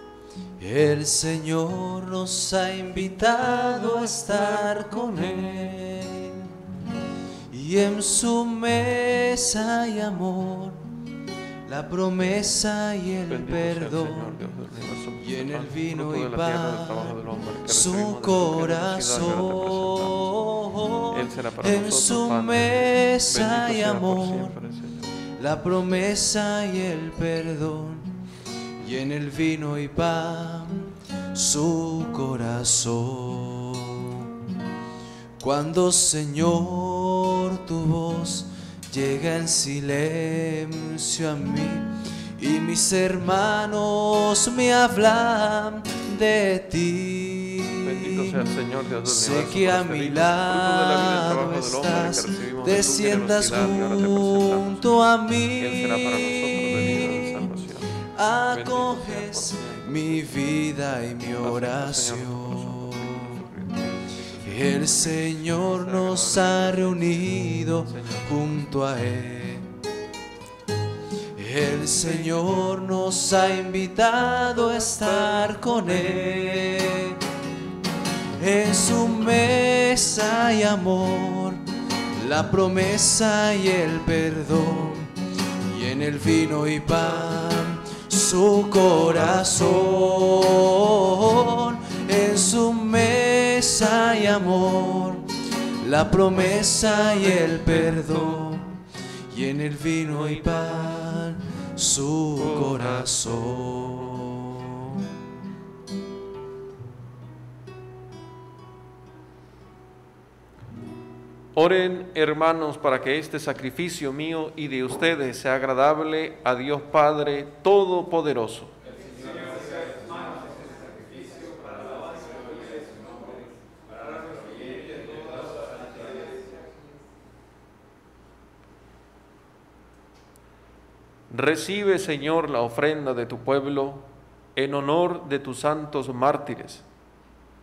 El Señor nos ha invitado a estar con Él. Y en su mesa hay amor, la promesa y el perdón. Y en el vino y pan, su corazón. En su mesa hay amor, la promesa y el perdón. Y en el vino y pan, su corazón. Cuando Señor tu voz llega en silencio a mí y mis hermanos me hablan de ti. Bendito sea el Señor Dios del Sé que a mi lado estás, desciendas junto a mí. Acoges mi vida y mi oración. El Señor nos ha reunido junto a Él. El Señor nos ha invitado a estar con Él. En su mesa hay amor, la promesa y el perdón. Y en el vino y pan, su corazón. En su mesa hay amor, la promesa y el perdón. Y en el vino y pan, su corazón. Oren, hermanos, para que este sacrificio mío y de ustedes sea agradable a Dios Padre Todopoderoso. Recibe, Señor, la ofrenda de tu pueblo en honor de tus santos mártires.